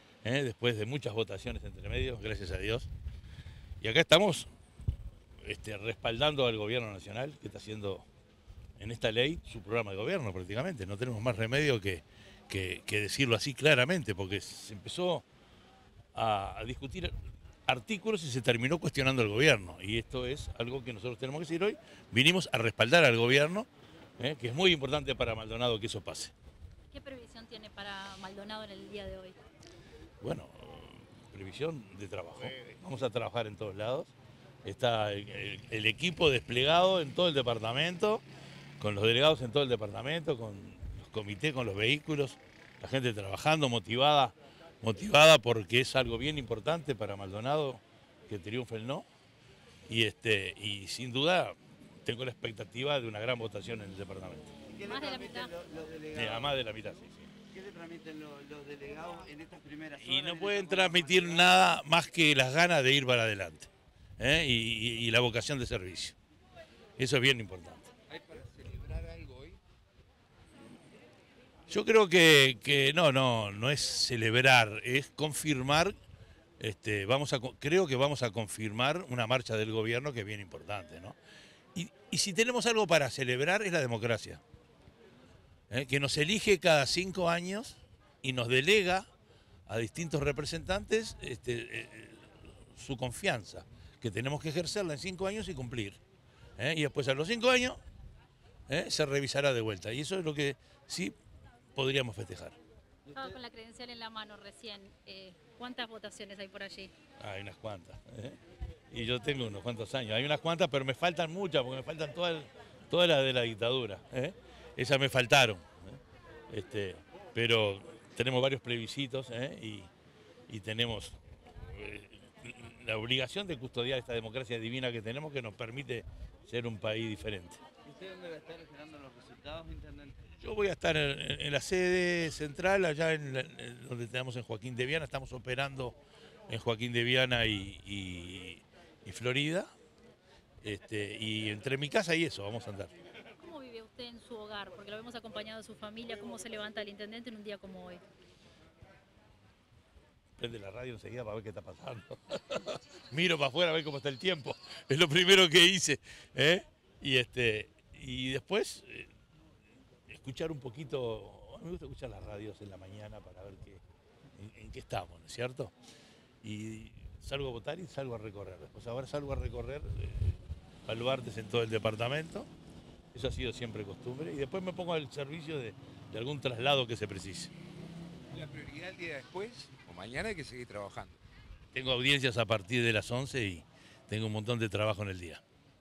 ¿eh? después de muchas votaciones entre medios, gracias a Dios. Y acá estamos este, respaldando al gobierno nacional que está haciendo en esta ley su programa de gobierno prácticamente. No tenemos más remedio que, decirlo así claramente, porque se empezó a discutir artículos y se terminó cuestionando el gobierno. Y esto es algo que nosotros tenemos que decir hoy. Vinimos a respaldar al gobierno, ¿eh? que es muy importante para Maldonado que eso pase. ¿Qué previsión tiene para Maldonado en el día de hoy? Bueno, previsión de trabajo. Vamos a trabajar en todos lados. Está el, el- el equipo desplegado en todo el departamento, con los delegados en todo el departamento, con los comités, con los vehículos, la gente trabajando, motivada, motivada porque es algo bien importante para Maldonado que triunfe el no. Y, este, y sin duda tengo la expectativa de una gran votación en el departamento. ¿Qué le Más de la transmiten mitad. los, los Sí, delegados? a más de la mitad, sí, sí. ¿Qué le transmiten los, los delegados en estas primeras horas? Y no pueden transmitir nada más que las ganas de ir para adelante ¿eh? y, y- y la vocación de servicio. Eso es bien importante. ¿Hay para celebrar algo hoy? Yo creo que, no, no, no es celebrar, es confirmar, este, vamos a, creo que vamos a confirmar una marcha del gobierno que es bien importante, ¿no? Y, si tenemos algo para celebrar es la democracia, ¿eh? que nos elige cada cinco años y nos delega a distintos representantes este, eh, su confianza, que tenemos que ejercerla en cinco años y cumplir. ¿eh? Y después a los cinco años ¿eh? se revisará de vuelta. Y eso es lo que sí podríamos festejar. Estaba con la credencial en la mano recién. Eh, ¿Cuántas votaciones hay por allí? Hay unas cuantas. ¿eh? Y yo tengo unos cuantos años. Hay unas cuantas, pero me faltan muchas, porque me faltan todas todas las de la dictadura. ¿eh? Esas me faltaron. ¿eh? Este, pero tenemos varios plebiscitos ¿eh? y, y tenemos eh, la obligación de custodiar esta democracia divina que tenemos que nos permite ser un país diferente. ¿Y ¿Usted dónde va a estar esperando los resultados, intendente? Yo voy a estar en, la sede central, allá en, la- en donde tenemos en Joaquín de Viana, estamos operando en Joaquín de Viana y, y- y Florida. Este, y entre mi casa y eso, vamos a andar. ¿Cómo vive usted en su hogar? Porque lo vemos acompañado de su familia. ¿Cómo se levanta el intendente en un día como hoy? Prende la radio enseguida para ver qué está pasando. Miro para afuera a ver cómo está el tiempo. Es lo primero que hice. ¿eh? Y, este, y después eh, escuchar un poquito. A mí me gusta escuchar las radios en la mañana para ver qué, en, en qué estamos, ¿no es cierto? Y salgo a votar y salgo a recorrer. Después ahora salgo a recorrer eh, baluartes en todo el departamento. Eso ha sido siempre costumbre. Y después me pongo al servicio de, de algún traslado que se precise. La prioridad el día después o mañana hay que seguir trabajando. Tengo audiencias a partir de las 11 y tengo un montón de trabajo en el día.